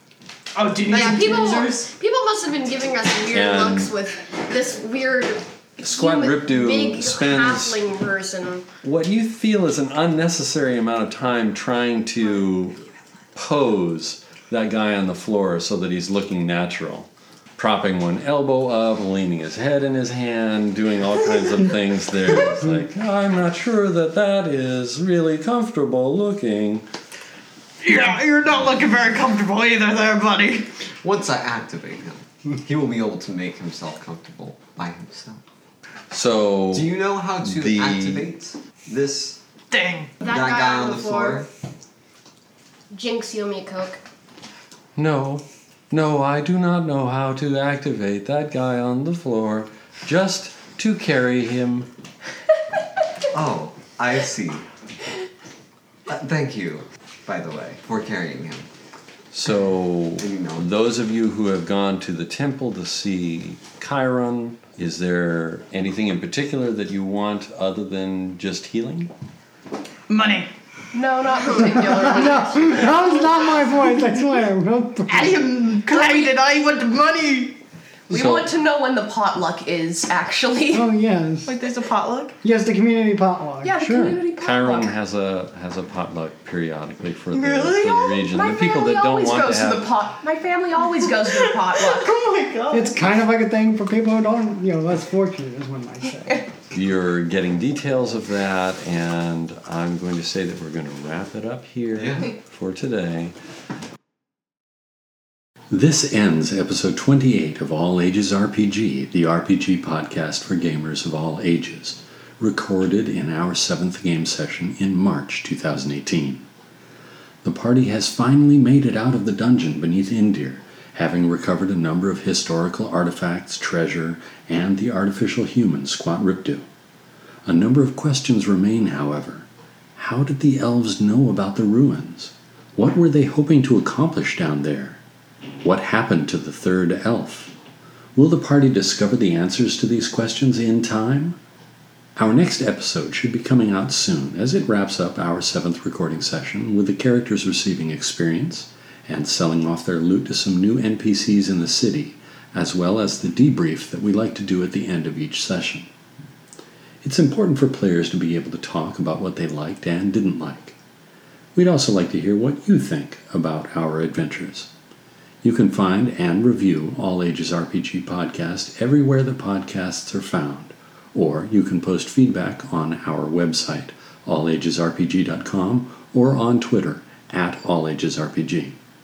Oh, do you need Yeah, some people tweezers? people must have been giving us weird And- looks with this weird Squat human- Ripdu big spends halfling person. what you feel is an unnecessary amount of time trying to pose that guy on the floor so that he's looking natural. Propping one elbow up, leaning his head in his hand, doing all kinds of things there. It's like, I'm not sure that that is really comfortable looking. Yeah, you're not looking very comfortable either, there, buddy. Once I activate him, he will be able to make himself comfortable by himself. So, Do you know how to The- activate this Dang. That, that guy on the floor? Jinx Yumi Coke. no, no, I do not know how to activate that guy on the floor just to carry him. Oh, I see. Uh, thank you, by the way, for carrying him. So, You know. those of you who have gone to the temple to see Chiron, is there anything in particular that you want other than just healing? Money. no, not particularly. That was not my voice, I swear. I am glad that I want money. We So- want to know when the potluck is, actually. Oh, yes. Wait, there's a potluck? Yes, the community potluck. Yeah, the community Chiron potluck. has a has a potluck periodically for the, Really? for Oh, the region. My the people family that don't always want goes to have the pot. My family always goes to the potluck. Oh my god. It's kind of like a thing for people who don't, you know, less fortunate, is one might say. You're getting details of that, and I'm going to say that we're going to wrap it up here Yeah. for today. This ends episode 28 of All Ages RPG, the RPG podcast for gamers of all ages, recorded in our seventh game session in March 2018. The party has finally made it out of the dungeon beneath Indir, having recovered a number of historical artifacts, treasure, and the artificial human Squat Riptu. A number of questions remain, however. How did the elves know about the ruins? What were they hoping to accomplish down there? What happened to the third elf? Will the party discover the answers to these questions in time? Our next episode should be coming out soon as it wraps up our seventh recording session with the characters receiving experience and selling off their loot to some new NPCs in the city, as well as the debrief that we like to do at the end of each session. It's important for players to be able to talk about what they liked and didn't like. We'd also like to hear what you think about our adventures. You can find and review All Ages RPG Podcast everywhere the podcasts are found, or you can post feedback on our website, allagesrpg.com, or on Twitter, at allagesrpg.